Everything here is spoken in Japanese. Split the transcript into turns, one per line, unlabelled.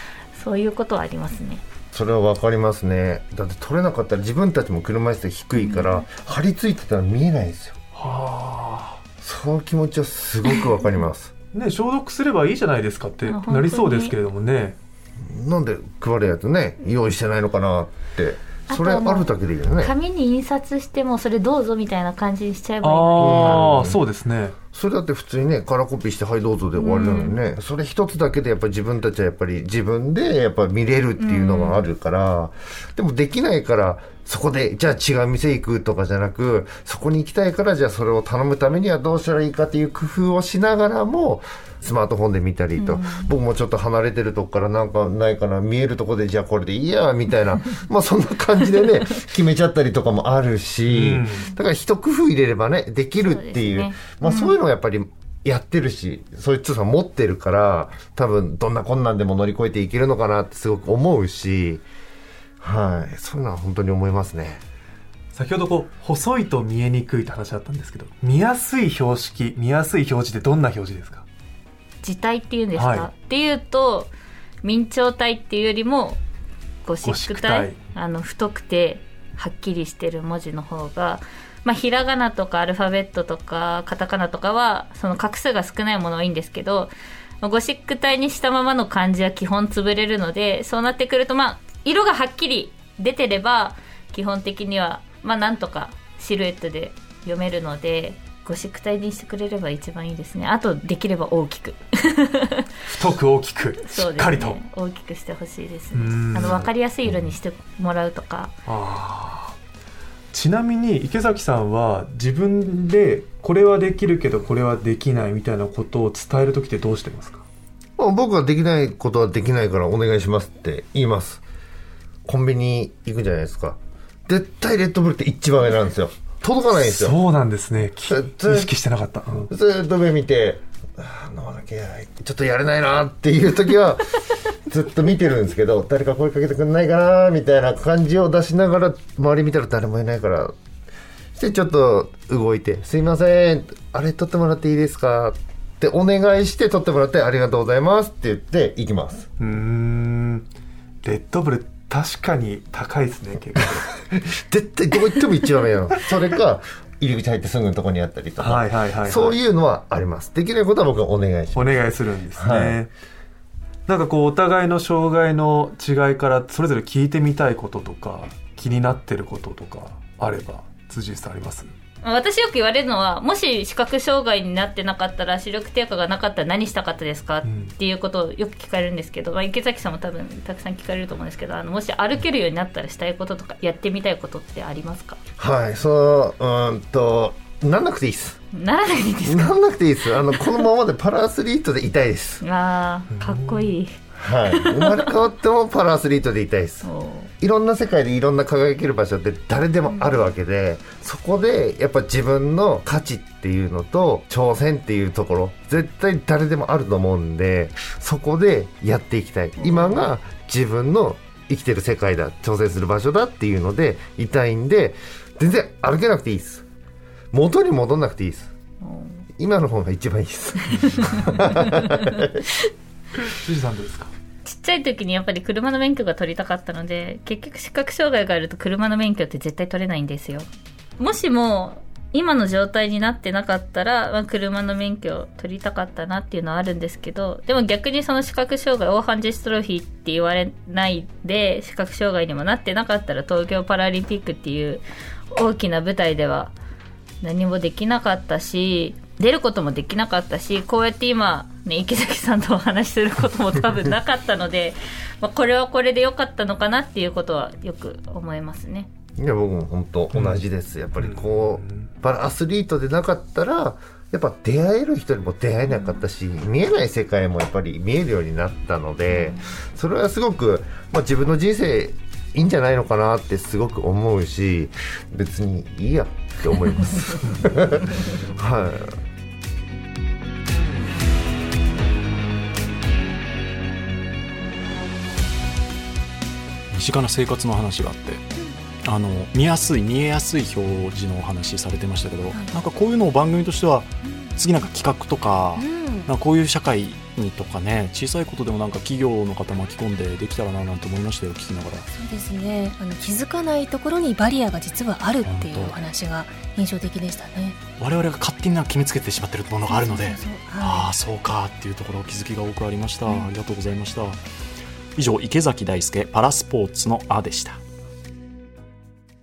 そういうことはありますね。
それは分かりますね。だって取れなかったら自分たちも車椅子で低いから、張り付いてたら見えないですよ。はあ。その気持ちはすごく分かります。
ね消毒すればいいじゃないですかってなりそうですけれどもね。
なんで配るやつね用意してないのかなって。それあるだけでいいよね。
紙に印刷してもそれどうぞみたいな感じにしちゃえばいい。
ああそうですね
それだって普通にねカラーコピーしてはいどうぞで終わりなのにね、うん、それ一つだけでやっぱり自分たちはやっぱり自分でやっぱ見れるっていうのがあるから、うん、でもできないからそこでじゃあ違う店行くとかじゃなくそこに行きたいからじゃあそれを頼むためにはどうしたらいいかっていう工夫をしながらもスマートフォンで見たりと、うん、僕もちょっと離れてるとこからなんかないかな見えるとこでじゃあこれでいいやみたいな。まあそんな感じでね 決めちゃったりとかもあるし、うん、だから一工夫入れればねできるっていう、ね、まあそういうのはやっぱりやってるし、そういう強さ持ってるから、多分どんな困難でも乗り越えていけるのかなってすごく思うし、はい、そういうのは本当に思いますね。
先ほどこう細いと見えにくいって話あったんですけど見やすい標識見やすい表示ってどんな表示ですか？
字体っていうんですか、はい、っていうと明朝体っていうよりもゴシック体あの太くてはっきりしてる文字の方が、まあ、ひらがなとかアルファベットとかカタカナとかはその画数が少ないものはいいんですけどゴシック体にしたままの漢字は基本潰れるのでそうなってくるとまあ色がはっきり出てれば基本的にはまあなんとかシルエットで読めるのでゴシック体にしてくれれば一番いいですね。あとできれば大きく。
太く大きく しっかりと、ね、
大きくしてほしいですね。あの分かりやすい色にしてもらうとか
ちなみに池崎さんは自分でこれはできるけどこれはできないみたいなことを伝える時ってどうしてますか？
僕はできないことはできないからお願いしますって言いますコンビニ行くじゃないですか絶対レッドブルって一番上なんですよ届かないんですよ。
そうなんですね。意識してなかった。
うん、ずっと目見て、飲まなきゃちょっとやれないなっていう時は、ずっと見てるんですけど、誰か声かけてくんないかなみたいな感じを出しながら、周り見たら誰もいないから、してちょっと動いて、すいません、あれ撮ってもらっていいですか？ってお願いして撮ってもらってありがとうございますって言って行きます。
うん。レッドブル確かに高いですね、結構。
絶対どこ行っても一番目よ。それか、入り口入ってすぐのとこにあったりとか、はいはいはい、はい、そういうのはあります。できないことは僕はお願いします。お
願いするんですね。はい、なんかこう、お互いの障害の違いから、それぞれ聞いてみたいこととか、気になってることとか、あれば、辻さんあります？
私よく言われるのはもし視覚障害になってなかったら視力低下がなかったら何したかったですか、うん、っていうことをよく聞かれるんですけど、まあ、池崎さんも多分たくさん聞かれると思うんですけどあのもし歩けるようになったらしたいこととかやってみたいことってありますか？
はいそううんとなんなくていいです。
ならなくていいです。
なんなくていいです。あのこのままでパラアスリートでいたいです。
ああかっこいい。
はい。生まれ変わってもパラアスリートでいたいですいろんな世界でいろんな輝ける場所って誰でもあるわけで、そこでやっぱ自分の価値っていうのと挑戦っていうところ絶対誰でもあると思うんでそこでやっていきたい。今が自分の生きてる世界だ挑戦する場所だっていうのでいたいんで全然歩けなくていいです。元に戻んなくていいです。今の方が一番いいです。
辻さんどうですか？
ちゃい時にやっぱり車の免許が取りたかったので結局視覚障害があると車の免許って絶対取れないんですよ。もしも今の状態になってなかったら、まあ、車の免許を取りたかったなっていうのはあるんですけどでも逆にその視覚障害オーハンジストロフィーって言われないで視覚障害にもなってなかったら東京パラリンピックっていう大きな舞台では何もできなかったし出ることもできなかったしこうやって今、ね、池崎さんとお話しすることも多分なかったので まあこれはこれで良かったのかなっていうことはよく思いますね。
いや僕も本当同じです、やっぱりこうパラアスリートでなかったらやっぱ出会える人にも出会えなかったし、見えない世界もやっぱり見えるようになったので、それはすごく、まあ、自分の人生いいんじゃないのかなってすごく思うし別にいいやって思います。はい
身近な生活の話があってあの見やすい見えやすい表示のお話されてましたけど、はい、なんかこういうのを番組としては次なんか企画とかうん、なこういう社会にとかね小さいことでもなんか企業の方巻き込んでできたらななんて思いましたよ聞きながら。
そうですね。あの気づかないところにバリアが実はあるっていうお話が印象的でしたね。
我々が勝手になんか決めつけてしまってるものがあるのでああそうかっていうところ気づきが多くありました、うん、ありがとうございました以上池崎大輔パラスポーツの「あ」でした。